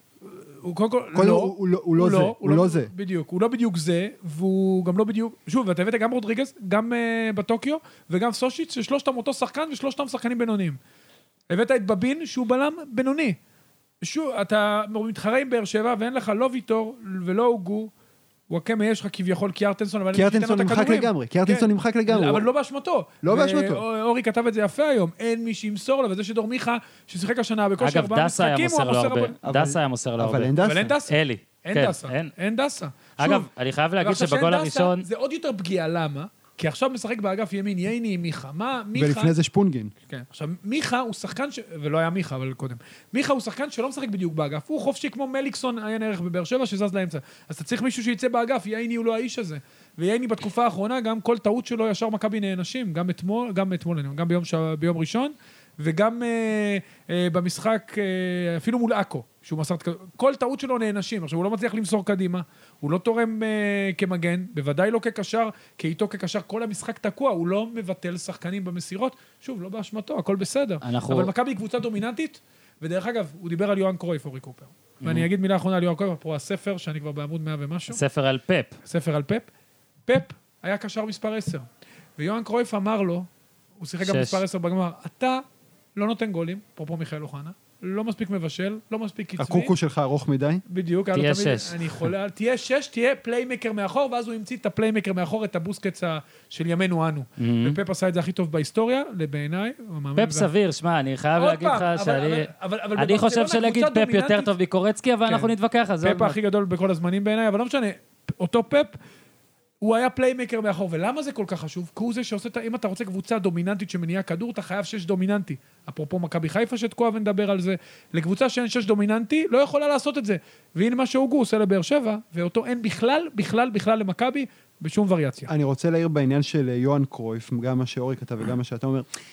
הוא קודם כל, קודם לא. הוא- הוא לא- הוא לא זה, הוא לא זה. בדיוק, הוא לא בדיוק זה, והוא גם לא בדיוק... שוב, אתה הבאת גם רודריגז, גם אה, בטוקיו, וגם סושיץ, ששלושתם אותו שחקן ושלושתם שחקנים בינוניים. הבאת את בבין, שהוא בלם בינוני. שוב, אתה מתחרה עם באר שבע, ואין לך לא ויטור ולא הוגו. וואקמה יש לך כביכול קיארטנסון, אבל קיארטנסון נמחק לגמרי, קיארטנסון כן. נמחק לגמרי. אבל לא באשמתו. לא ו- באשמתו. א- אורי כתב את זה יפה היום, אין מי שימסור לו, וזה שדור מיכה, ששיחק השנה בכושר אגב, ארבעה דסה היה משחקים, הוא מוסר לו המוסר הרבה. הבא- אבל- דסה היה מוסר לו הרבה. אבל אין אבל אין דסה. דסה. אלי. אין כן, דסה, אין. אין דסה. אגב, שוב, אני חייב להגיד ועכשיו שבגול שאין דסה, הראשון... זה עוד יותר פגיעה, למה? כי עכשיו משחק באגף ימין ייני עם מיכה. מה, מיכה... ולפני זה שפונגין. כן. עכשיו, מיכה הוא שחקן ש... ולא היה מיכה, אבל קודם. מיכה הוא שחקן שלא משחק בדיוק באגף. הוא חופשי כמו מליקסון, עיין ערך בבאר שבע, שזז לאמצע. אז אתה צריך מישהו שיצא באגף, ייני הוא לא האיש הזה. וייני בתקופה האחרונה, גם כל טעות שלו ישר מכבי נענשים. גם אתמול, גם אתמול, אני אומר, גם ביום, ש... ביום ראשון, וגם אה, אה, במשחק, אה, אפילו מול עכו, שהוא מסר... את הכדור. כל טעות שלו נענשים. עכשיו, הוא לא מצליח למסור קדימה, הוא לא תורם אה, כמגן, בוודאי לא כקשר, כי איתו כקשר כל המשחק תקוע, הוא לא מבטל שחקנים במסירות. שוב, לא באשמתו, הכל בסדר. אנחנו- אבל מכבי היא קבוצה דומיננטית, ודרך אגב, הוא דיבר על יוהאן קרויף, אורי קופר. ואני אגיד מילה אחרונה על יוהאן קרויף, אפרופו הספר, שאני כבר בעמוד 100 ומשהו. ספר על פאפ. ספר על פפ. פפ היה קשר מספר 10. ויוהאן קרויף אמר לו, הוא שיחק גם שש. מספר 10 בגמר, אתה לא נותן גולים, אפרופו מיכאל אוחנה, לא מספיק מבשל, לא מספיק קצבי. הקוקו שלך ארוך מדי. בדיוק, היה לו תהיה תמיד- שש. אני חולה, על- תהיה שש, תהיה פליימקר מאחור, ואז הוא המציא את הפליימקר מאחור, את הבוסקטס ה- של ימינו אנו. Mm-hmm. ופפ עשה את זה הכי טוב בהיסטוריה, לבעיניי, הוא המאמן פאפ וה- סביר, שמע, אני חייב עוד להגיד פעם, לך אבל- שאני... אבל- אבל- אבל אני חושב בברצלונה שלהגיד קבוצה פאפ יותר דומיננטית, טוב מקורצקי, אבל כן. אנחנו נתווכח על זה. עוד פפ מעט. הכי גדול בכל הזמנים בעיניי, אבל לא משנה, אותו פפ, הוא היה פליימקר מאחור, ולמה זה כל כך חשוב? כי הוא זה שעושה את ה... אם אתה רוצה קבוצה דומיננטית שמניעה כדור, אתה חייב שש דומיננטי. אפרופו מכבי חיפה שתקועה ונדבר על זה, לקבוצה שאין שש דומיננטי, לא יכולה לעשות את זה. והנה מה שהוגו עושה לבאר שבע, ואותו אין בכלל, בכלל, בכלל למכבי, בשום וריאציה. אני רוצה להעיר בעניין של אה, יוהאן קרויף, גם מה שאורי כתב וגם מה שאתה אומר.